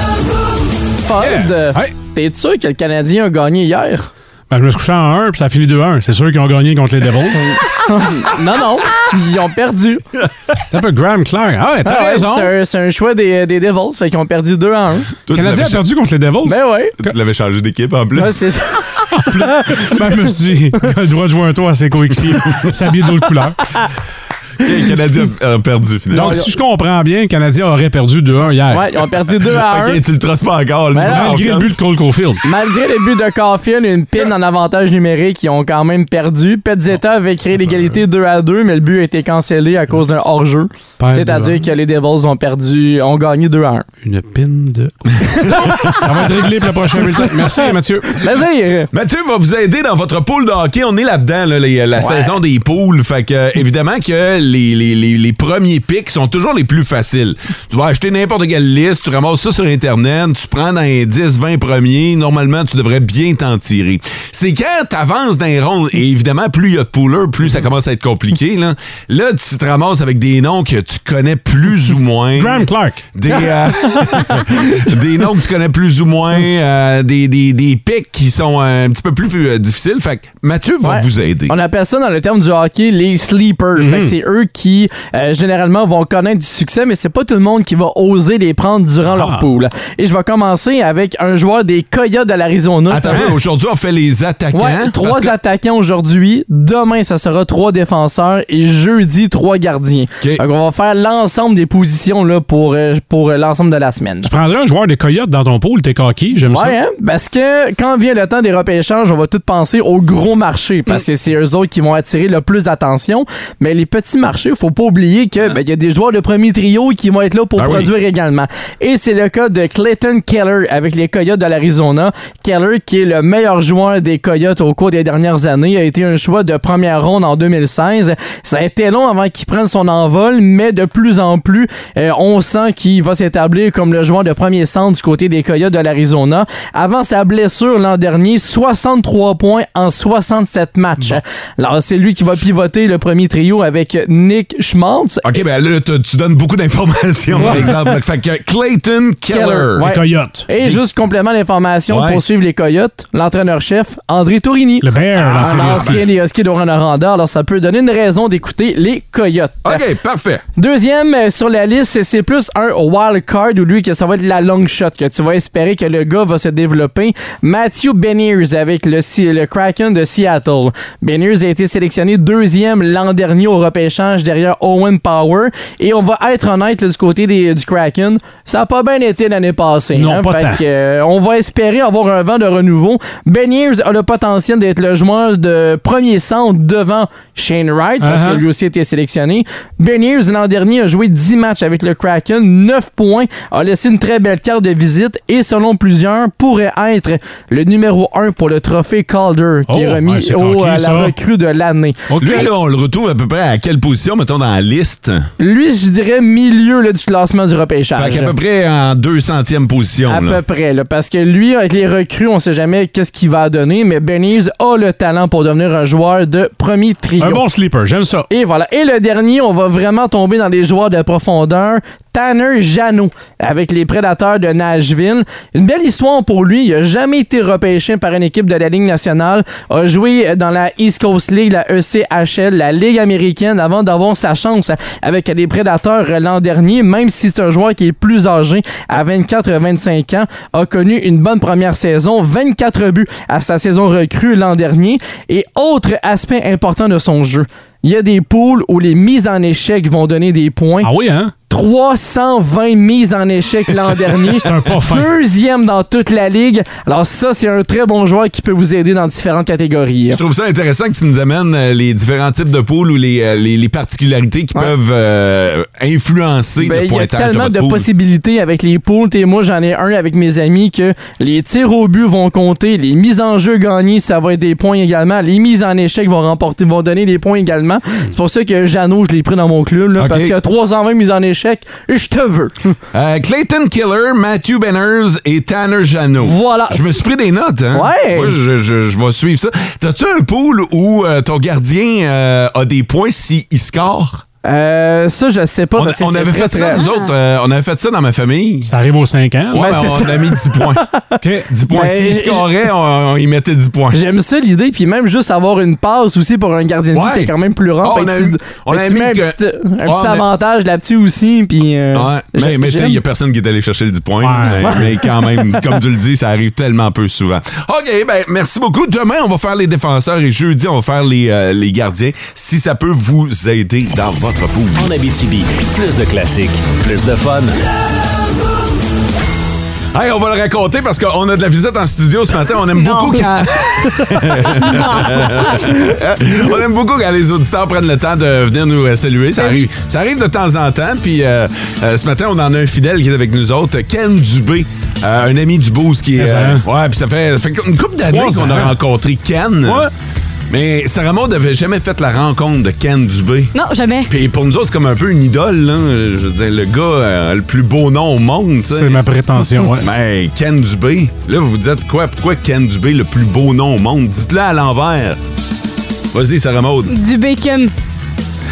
Ford, euh, Ouais. t'es sûr que le Canadien a gagné hier? Ben, je me suis couché en 1 puis ça a fini 2-1. C'est sûr qu'ils ont gagné contre les Devils. non, non, ils ont perdu. T'as un peu Graham Clark. Ah, ouais, t'as Ah ouais, raison. c'est un- c'est un, choix des, des Devils, fait qu'ils ont perdu 2 à 1. Le Toi, tu Canadien l'avais a perdu contre les Devils. Ben ouais. cha- tu l'avais changé d'équipe en plus. Ouais, c'est ça. Ben, je me suis dit, il a le droit de jouer un tour à ses coéquipiers, s'habiller d'autres couleurs. Le Canadien a perdu finalement. Donc, si je comprends bien, le Canadien aurait perdu 2-1 hier. Ouais, ils ont perdu 2 à 1. ok, tu le trosses pas encore. Ben, là, Malgré le but de Cole Caulfield. Malgré le but de Caulfield et une pin en avantage numérique, ils ont quand même perdu. Petzetta avait créé l'égalité 2 à 2, mais le but a été cancellé à cause d'un hors-jeu. Perdre C'est-à-dire que les Devils ont perdu, ont gagné 2 à 1. Une pine de. ça va être réglé pour la prochaine bulletin. Merci, Mathieu. Plaisir! Mathieu va vous aider dans votre pool de hockey. On est là-dedans, là, les- la saison des poules. Fait que, euh, évidemment que les, les- les- les premiers pics sont toujours les plus faciles. Tu vas acheter n'importe quelle liste, tu ramasses ça sur Internet, tu prends dans les 10, 20 premiers. Normalement, tu devrais bien t'en tirer. C'est quand tu avances dans les rondes, et évidemment, plus il y a de poolers, plus ça commence à être compliqué. Là, là tu te ramasses avec des noms que tu connais plus ou moins. Graham Clark. Des, euh, des noms que tu connais plus ou moins, euh, des, des, des pics qui sont euh, un petit peu plus euh, difficiles. Fait que Mathieu va Ouais. vous aider. Mhm. On appelle ça dans le terme du hockey les sleepers. Fait que c'est eux qui euh, généralement vont connaître du succès, mais c'est pas tout le monde qui va oser les prendre durant leur Ah. pool. Et je vais commencer avec un joueur des Coyotes de l'Arizona. Attends, aujourd'hui, on fait les attaquants. Ouais, parce trois que- attaquants aujourd'hui. Demain, ça sera trois défenseurs et jeudi, trois gardiens. OK. Donc, on va faire l'ensemble des positions là, pour, euh, pour euh, l'ensemble de la semaine. Tu prendrais un joueur des Coyotes dans ton pool, t'es coquille, j'aime Ouais, ça. hein? parce que quand vient le temps des repêchages, on va tout penser au gros marché parce que c'est eux autres qui vont attirer le plus d'attention. Mais les petits marchés, faut pas oublier que ben, y a des joueurs de premier trio qui vont être là pour Ben oui. produire également. Et c'est le cas de Clayton Keller avec les Coyotes de l'Arizona. Keller, qui est le meilleur joueur des Coyotes au cours des dernières années, a été un choix de première ronde en 2016. Ça a été long avant qu'il prenne son envol, mais de plus en plus, euh, on sent qu'il va s'établir comme le joueur de premier centre du côté des Coyotes de l'Arizona. Avant sa blessure l'an dernier, 63 points en 67 matchs. Alors, c'est lui qui va pivoter le premier trio avec Nick Schmaltz. OK, ben là, tu tu donnes beaucoup d'informations, par exemple. Fait que Clayton Keller. Keller, ouais. Coyotes. Et juste complément d'information Ouais. pour suivre les Coyotes, l'entraîneur-chef André Tourigny. Le Bear, Ah, l'ancien L'ancien des Huskies d'Oranaranda, alors ça peut donner une raison d'écouter les Coyotes. OK, parfait. Deuxième euh, sur la liste, c'est- c'est plus un wild card où lui que ça va être la long shot que tu vas espérer que le gars va se développer. Matthew Beniers avec le, Si- le Kraken de Seattle. Beniers a été sélectionné deuxième l'an dernier au repêchage derrière Owen Power et on va être honnête là, du côté des- du Kraken, ça a pas bien été l'année passée. Non, pas Fait tant. que, euh, on va espérer avoir un vent de renouveau. Beniers a le potentiel d'être le joueur de premier centre devant Shane Wright parce Uh-huh. que lui aussi a été sélectionné. Beniers, l'an dernier, a joué 10 matchs avec le Kraken, 9 points, a laissé une très belle carte de visite et, selon plusieurs, pourrait être le numéro 1 pour le trophée Calder qui est Oh, remis ouais, c'est au, conquis, à la ça. recrue de l'année. OK. Lui, là, on le retrouve à peu près à quelle position, mettons, dans la liste? Lui, je dirais milieu là, du classement du Fait repêchage. qu'à là. peu près en 200e position. À là. peu près, là, parce que lui, avec les recrues, on sait jamais qu'est-ce qu'il va donner, mais Benny's a le talent pour devenir un joueur de premier trio. Un bon sleeper, j'aime ça. Et voilà. Et le dernier, on va vraiment tomber dans les joueurs de profondeur. Tanner Janot, avec les Prédateurs de Nashville. Une belle histoire pour lui. Il n'a jamais été repêché par une équipe de la Ligue nationale. A joué dans la East Coast League, la E ECHL, la Ligue américaine, avant d'avoir sa chance avec les Prédateurs l'an dernier. Même si c'est un joueur qui est plus âgé, à 24-25 ans, a connu une bonne première saison, 24 buts à sa saison recrue l'an dernier. Et autre aspect important de son jeu. Il y a des poules où les mises en échec vont donner des points. Ah oui, hein? 320 mises en échec l'an dernier. C'est un pas fin. Deuxième dans toute la ligue. Alors ça, c'est un très bon joueur qui peut vous aider dans différentes catégories. Je trouve ça intéressant que tu nous amènes euh, les différents types de poules ou les, euh, les, les particularités qui peuvent euh, influencer Ben, il le y a pointage tellement de de, votre poule. possibilités avec les poules. Et moi, j'en ai un avec mes amis que les tirs au but vont compter, les mises en jeu gagnées, ça va être des points également. Les mises en échec vont remporter, vont donner des points également. C'est pour ça que Jeannot, je l'ai pris dans mon club, là, Ok. parce qu'il y a 320 mises en échec. Je te veux. Euh, Clayton Killer, Matthew Benners et Tanner Janot. Voilà. Je me suis pris des notes. Hein? Ouais. Moi, je, je, je vais suivre ça. T'as-tu un pool où euh, ton gardien euh, a des points s'il score? Euh, ça, je sais pas. On, parce que on c'est avait très, fait très- ça, nous autres. euh, on avait fait ça dans ma famille. Ça arrive aux 5 ans. Ouais, Ben, ben, c'est on ça. a mis 10 points. OK. 10 points. Ben, S'il je- scorait, on, on y mettait 10 points. J'aime ça l'idée, puis même juste avoir une passe aussi pour un gardien de but, Ouais. c'est quand même plus rare. Ah, Fait on que a tu- eu- fait on a que tu mis mets un que- petit, un Ah, petit on a- avantage là-dessus aussi, puis. euh, Ouais, j'a- mais, mais tu sais, il n'y a j'aime. personne qui est allé chercher le 10 points. Ouais. Mais, mais quand même, comme tu le dis, ça arrive tellement peu souvent. OK, ben merci beaucoup. Demain, on va faire les défenseurs et jeudi, on va faire les, euh, les gardiens. Si ça peut vous aider dans votre pool. En Abitibi, plus de classiques, plus de fun. Hey, on va le raconter parce qu'on a de la visite en studio ce matin. On aime beaucoup quand. on aime beaucoup quand les auditeurs prennent le temps de venir nous euh, saluer. Ben Ça arrive, ça arrive de temps en temps. Puis euh, euh, ce matin, on en a un fidèle qui est avec nous autres, Ken Dubé, euh, un ami du Boost qui est. Ça, euh, hein? ouais, puis ça fait, ça fait une couple d'années Trois qu'on a ans. rencontré Ken. Ouais. Mais Sarah Maud n'avait jamais fait la rencontre de Ken Dubé. Non, jamais. Puis pour nous autres, c'est comme un peu une idole. Là. Je veux dire, le gars euh, a le plus beau nom au monde. tu sais. C'est ma prétention, ouais. Mais Ken Dubé, là, vous vous dites quoi? Pourquoi Ken Dubé, le plus beau nom au monde? Dites-le à l'envers. Vas-y, Sarah Maud. Du bacon.